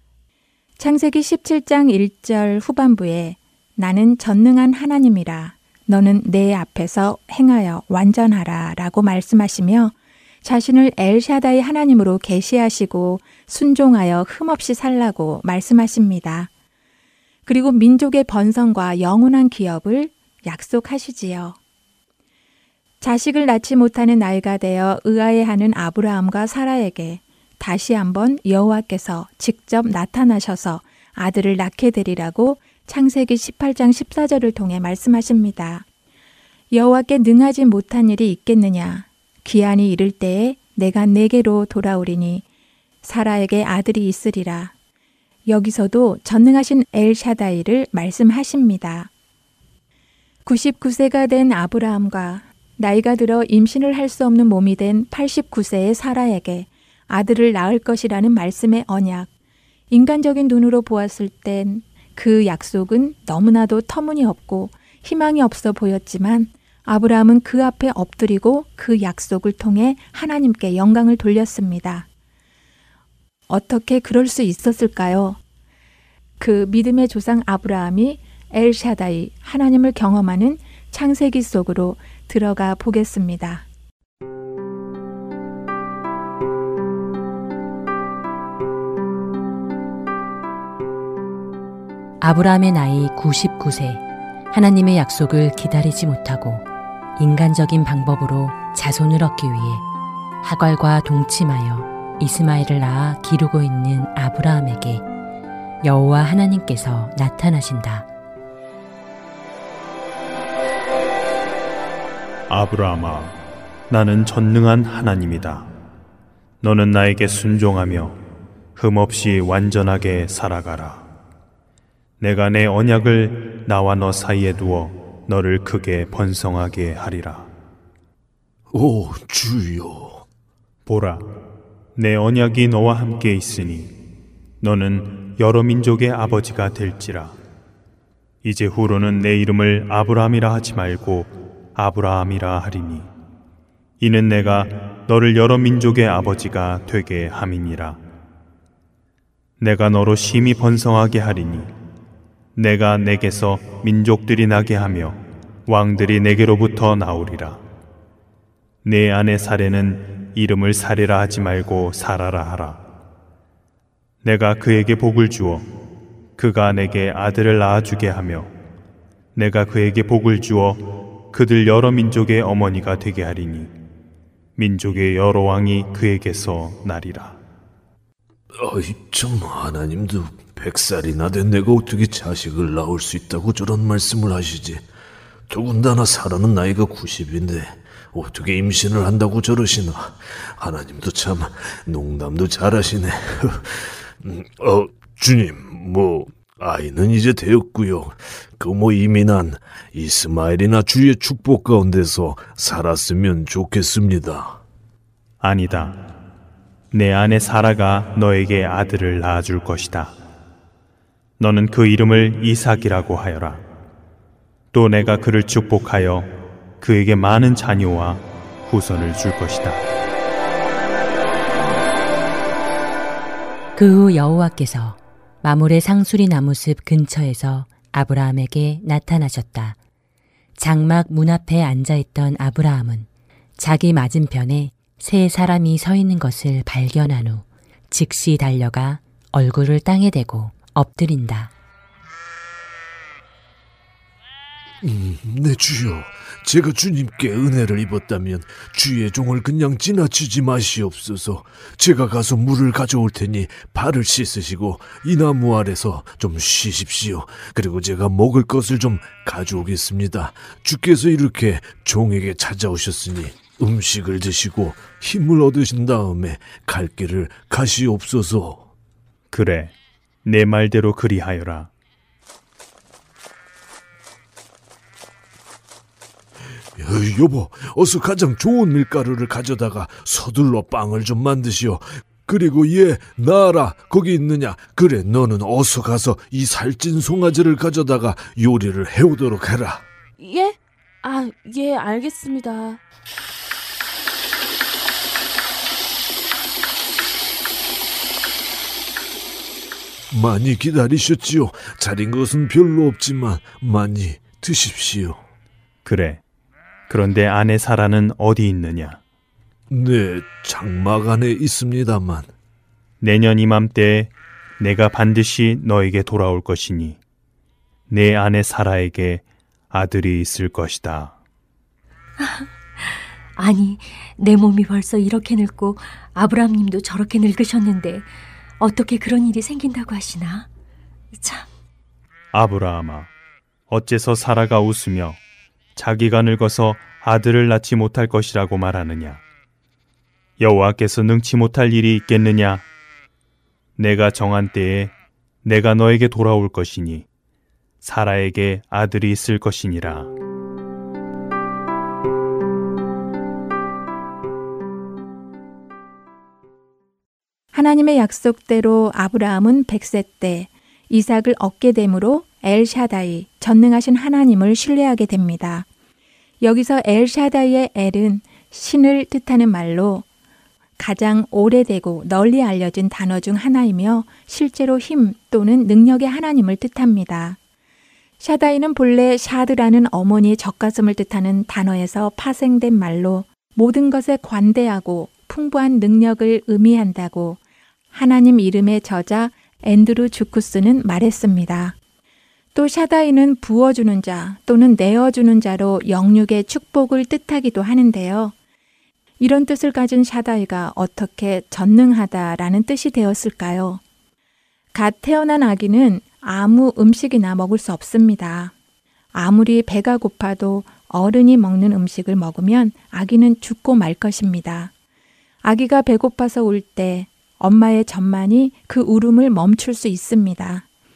창세기 17장 1절 후반부에 나는 전능한 하나님이라 너는 내 앞에서 행하여 완전하라 라고 말씀하시며 자신을 엘샤다의 하나님으로 계시하시고 순종하여 흠없이 살라고 말씀하십니다. 그리고 민족의 번성과 영원한 기업을 약속하시지요. 자식을 낳지 못하는 나이가 되어 의아해하는 아브라함과 사라에게 다시 한번 여호와께서 직접 나타나셔서 아들을 낳게 되리라고 창세기 18장 14절을 통해 말씀하십니다. 여호와께 능하지 못한 일이 있겠느냐? 기한이 이를 때에 내가 내게로 돌아오리니 사라에게 아들이 있으리라. 여기서도 전능하신 엘샤다이를 말씀하십니다. 99세가 된 아브라함과 나이가 들어 임신을 할 수 없는 몸이 된 89세의 사라에게 아들을 낳을 것이라는 말씀의 언약. 인간적인 눈으로 보았을 땐 그 약속은 너무나도 터무니없고 희망이 없어 보였지만 아브라함은 그 앞에 엎드리고 그 약속을 통해 하나님께 영광을 돌렸습니다. 어떻게 그럴 수 있었을까요? 그 믿음의 조상 아브라함이 엘샤다이 하나님을 경험하는 창세기 속으로 들어가 보겠습니다. 아브라함의 나이 99세, 하나님의 약속을 기다리지 못하고 인간적인 방법으로 자손을 얻기 위해 하갈과 동침하여 이스마엘을 낳아 기르고 있는 아브라함에게 여호와 하나님께서 나타나신다. 아브라함아, 나는 전능한 하나님이다. 너는 나에게 순종하며 흠없이 완전하게 살아가라. 내가 내 언약을 나와 너 사이에 두어 너를 크게 번성하게 하리라. 오 주여, 보라, 내 언약이 너와 함께 있으니 너는 여러 민족의 아버지가 될지라. 이제 후로는 내 이름을 아브라함이라 하지 말고 아브라함이라 하리니 이는 내가 너를 여러 민족의 아버지가 되게 함이니라. 내가 너로 심히 번성하게 하리니 내가 내게서 민족들이 나게 하며 왕들이 내게로부터 나오리라. 내 안의 사례는 이름을 사례라 하지 말고 사라라 하라. 내가 그에게 복을 주어 그가 내게 아들을 낳아주게 하며 내가 그에게 복을 주어 그들 여러 민족의 어머니가 되게 하리니 민족의 여러 왕이 그에게서 나리라. 어이 참 하나님도 백살이나 된 내가 어떻게 자식을 낳을 수 있다고 저런 말씀을 하시지? 더군다나 사라는 나이가 90인데 어떻게 임신을 한다고 저러시나? 하나님도 참 농담도 잘하시네. 음, 어 주님 뭐 아이는 이제 되었고요. 그뭐 이민한 이스마엘이나 주의 축복 가운데서 살았으면 좋겠습니다. 아니다. 내 아내 사라가 너에게 아들을 낳아줄 것이다. 너는 그 이름을 이삭이라고 하여라. 또 내가 그를 축복하여 그에게 많은 자녀와 후손을 줄 것이다. 그 후 여호와께서 마물의 상수리 나무숲 근처에서 아브라함에게 나타나셨다. 장막 문 앞에 앉아 있던 아브라함은 자기 맞은편에 세 사람이 서 있는 것을 발견한 후 즉시 달려가 얼굴을 땅에 대고 엎드린다. 음, 네 주여. 제가 주님께 은혜를 입었다면 주의 종을 그냥 지나치지 마시옵소서. 제가 가서 물을 가져올 테니 발을 씻으시고 이 나무 아래서 좀 쉬십시오. 그리고 제가 먹을 것을 좀 가져오겠습니다. 주께서 이렇게 종에게 찾아오셨으니 음식을 드시고 힘을 얻으신 다음에 갈 길을 가시옵소서. 그래, 내 말대로 그리하여라. 여, 여보, 어서 가장 좋은 밀가루를 가져다가 서둘러 빵을 좀 만드시오. 그리고 얘 나라 거기 있느냐? 그래 너는 어서 가서 이 살찐 송아지를 가져다가 요리를 해오도록 해라. 예? 아, 예, 알겠습니다. 많이 기다리셨지요. 자린 것은 별로 없지만 많이 드십시오. 그래. 그런데 아내 사라는 어디 있느냐? 네, 장막 안에 있습니다만. 내년 이맘때에 내가 반드시 너에게 돌아올 것이니 내 아내 사라에게 아들이 있을 것이다. 아니, 내 몸이 벌써 이렇게 늙고 아브라함 님도 저렇게 늙으셨는데 어떻게 그런 일이 생긴다고 하시나? 참. 아브라함아, 어째서 사라가 웃으며 자기가 늙어서 아들을 낳지 못할 것이라고 말하느냐? 여호와께서 능치 못할 일이 있겠느냐? 내가 정한 때에 내가 너에게 돌아올 것이니 사라에게 아들이 있을 것이니라. 하나님의 약속대로 아브라함은 100세 때 이삭을 얻게 되므로 엘샤다이 전능하신 하나님을 신뢰하게 됩니다. 여기서 엘샤다이의 엘은 신을 뜻하는 말로 가장 오래되고 널리 알려진 단어 중 하나이며 실제로 힘 또는 능력의 하나님을 뜻합니다. 샤다이는 본래 샤드라는 어머니의 젖가슴을 뜻하는 단어에서 파생된 말로 모든 것에 관대하고 풍부한 능력을 의미한다고 하나님 이름의 저자 앤드루 주쿠스는 말했습니다. 또 샤다이는 부어주는 자 또는 내어주는 자로 영육의 축복을 뜻하기도 하는데요. 이런 뜻을 가진 샤다이가 어떻게 전능하다라는 뜻이 되었을까요? 갓 태어난 아기는 아무 음식이나 먹을 수 없습니다. 아무리 배가 고파도 어른이 먹는 음식을 먹으면 아기는 죽고 말 것입니다. 아기가 배고파서 울 때 엄마의 젖만이 그 울음을 멈출 수 있습니다.